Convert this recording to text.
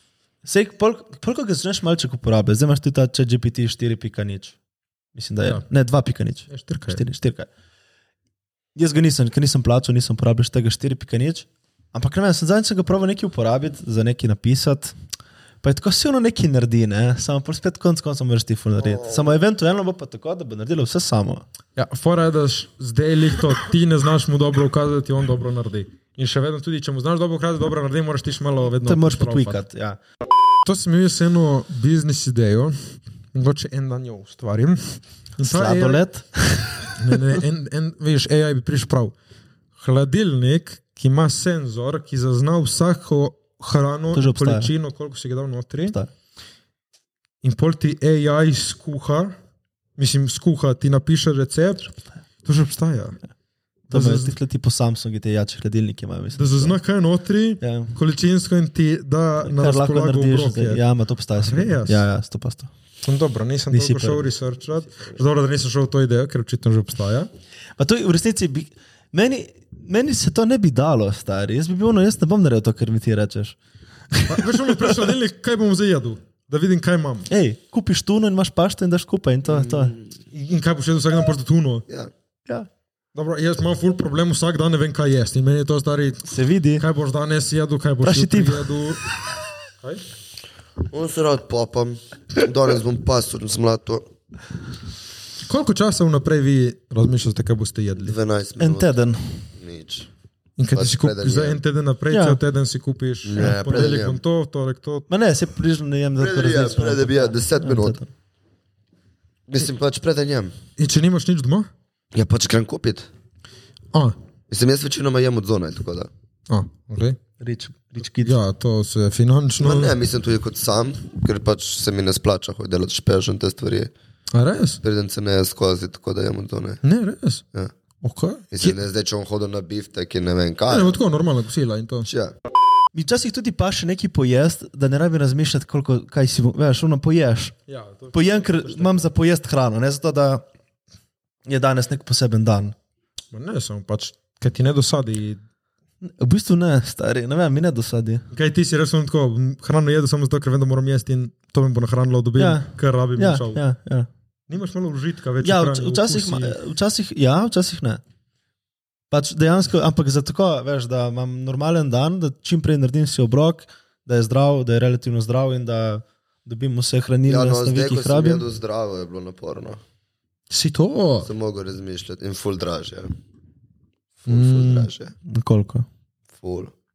Sej, koliko ga začneš malček uporabljati, zdaj imaš tudi ta če GPT 4.0. Mislim, da je. Ja. Ja. Ne, 2.0. Ja, štirka je. 4, 4. Jaz ga nisem, ker nisem plačal, nisem uporabljal še tega 4.0. Ampak ne vem, sem zadnjič sem ga proval nekaj uporabiti, za nekaj napisati. Pa je tako silno nekaj naredi, ne? samo pol spet konc koncev moraš ti ful narediti. Oh. Samo eventualno bo pa tako, da bo naredilo vse samo. Ja, fora je, da š- zdaj lih to ti ne znaš mu dobro ukazati, on dobro naredi. In še vedno tudi, če mu znaš dobro ukazati, dobro naredi, moraš ti še malo vedno. No, to moraš poštraufati. potvikati. Ja. To sem imel jaz eno biznis idejo, mogoče en dan jo ustvarim. In ta AI Sladoled. Ne, ne, en, en, veš, AI bi prišel prav. Hladilnik, ki ima senzor, ki zazna vsako hrano, To že obstaja. količino, koliko si ga dal notri. Obstaja. In pol ti AI skuha, mislim, skuha, ti napiše recept. To že obstaja. Da To je zaz- zdaj ti po Samsungu, te jače hladilnike imajo. Mislim, Da zazna kaj je notri, Ja. količinsko in ti da na Kar lahko razpolago narediš, obroke. zdaj. ja, ima to obstaja. sigurno. Res? Ja, ja, sto pa sto. Sem dobro, nisem Nisi toliko šel prvi. researchat. Že Dobro, da nisem šel v to idejo, ker očitno že obstaja. Pa to je v resnici, bi, meni Meni se to ne bi dalo, stari. Jaz bi bil, no, jaz ne bom naredil to, kar mi ti rečeš. Pa, Veš, ono prešlo delnik, kaj bom zajedel, da vidim, kaj imam. Ej, kupiš tuno in imaš pašto in daš skupaj in to je to. Mm. In kaj bo še vsak dan pošto tuno. Ja. Ja. Dobro, jaz imam full problem, vsak dan ne vem, kaj jesti. In meni je to stari, Se vidi. kaj boš danes jedel, kaj boš Vprašaj ti. jutri jedel. Kaj? On se rad popam, danes bom pasur, sem mlato Koliko časa vnaprej vi razmišljate, kaj boste jedli? 12 En minut. teden. Nič. In kaj Pač ti si kupiš predelje. za en teden naprej, Ja. ja. cel teden si kupiš, Ne, ja, ponedeljek predelje. bom to, v torek to. Ma ne, se približno ne jem, da tako Predebija, različno. predebija, 10 ja, minut. teden. Mislim pač predanjem. In če nimaš nič doma? Ja, pač grem kupiti. A, Mislim, jaz večinoma jem od zone, tako da. a okay. Rič, rič kid. Ja, to se finančno. No, ne, mislim tudi kot sam, ker pač se mi ne splača hoditi delati špeš in te stvari. A res? Preden se ne skozi, tako da jem od zone. Ne, res. Ja. Okay. Mislim, ne zdaj, če on hodil na biftek in ne vem kaj. Ne, bo tako normalna kosila in to. Ja. Mi včasih tudi pa še nekaj pojesti, da ne rabi razmišljati, koliko kaj si bo, veš, ono poješ. Ja, to... Pojem, ker imam za pojest hrano, ne zato, da je danes nek poseben dan. Ma Ne, samo pač, kaj ti ne dosadi. V bistvu ne, stari, ne vem, mi ne dosadi. Kaj ti si rešil tako, "M, hrano jedel samo zato, ker vem, da moram jesti in to mi bo nahranilo dobil, Ja. ja. ker rabim Ja, šel. ja, ja. Nimaš malo užitka več. Ja, v vč- hrani, včasih, okusi. ma- včasih, ja, včasih ne. Pač dejansko, ampak za tako, veš, da imam normalen dan, da čim prej naredim si obrok, da je zdrav, da je relativno zdrav in da dobim vse Ja, hranilne ja, no, no, snovi, zdaj, ki ko jih sem rabim. jedel zdravo, je bilo naporno. Si to? Sem mogel razmišljati in ful dražje. Ful, Mm. ful dražje. Koliko? Ful.